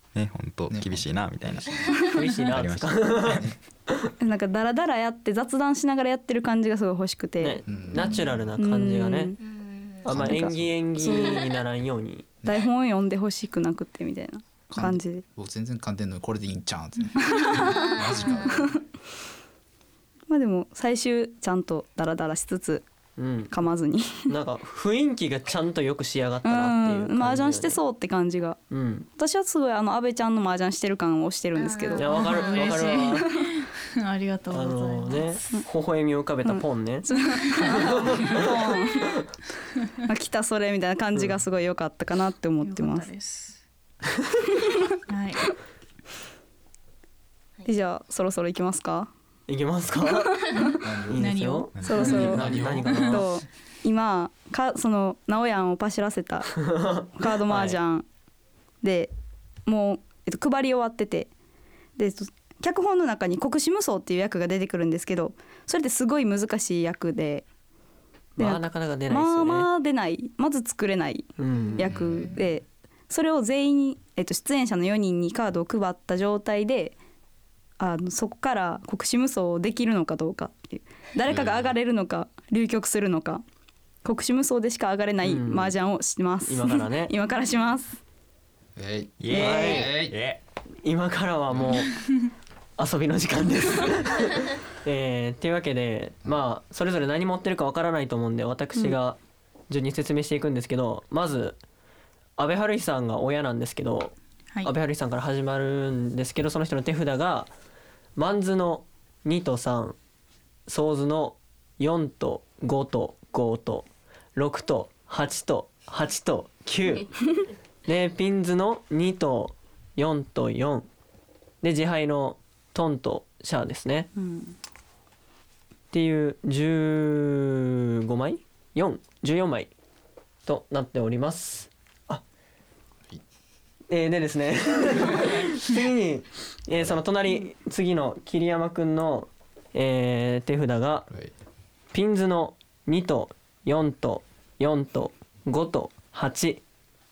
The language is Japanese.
ね本当ね厳しいなみたいな、厳しいなありましたーなんかダラダラやって雑談しながらやってる感じがすごい欲しくて、ねうんナチュラルな感じがうねんうんあんま演技演技にならんように台本を読んでほしくなくてみたいな感じで僕全然勘でんのにこれでいいんちゃうんって、マジかまあでも最終ちゃんとダラダラしつつうん噛まずになんか雰囲気がちゃんとよく仕上がったうなっていう感じ、ん麻雀してそうって感じがううん私はすごいあの安倍ちゃんの麻雀してる感をしてるんですけどいちやょわかるわうんかる嬉わありがとうあございのます。ね微笑みを浮かべたポンね、ポン あ来たそれみたいな感じがすごい良かったかなって思ってまよかすたです。はい。たでじゃあそろそろ行きます かいけますかいいですよそろそろ何何かえっなと今かその直哉をパシらせ たカードマージャンで、もう、えっと、配り終わっててでえっと脚本の中に国士無双っていう役が出てくるんですけどそれってすごい難しい役ででまあなかなか出ないですまよあね、まあ出ないまず作れないうん役で、それを全員に、えっと、出演者の4人にカードを配った状態であのそこから国士無双できるのかどうかっていう誰かが上がれるのか流局するのか国士無双でしか上がれないうん麻雀をします、今からね 今からしますえいイエえーイえ今からは もう遊びの時間です。 えー、というわけでまあそれぞれ何持ってるかわからないと思うんで私が順に説明していくんですけど、まず安倍晴日さんが親なんですけど、はい安倍晴日さんから始まるんですけどその人の手札がマンズの2と3ソーズの4と5と5と6と8と8と9 でピンズの2と4と4で自敗のトンとシャアですねうんっていう15枚414枚となっておりますあえー、でですね 次に、えーその隣次の桐山くんの、えー手札がはいピンズの2と4と4と5と8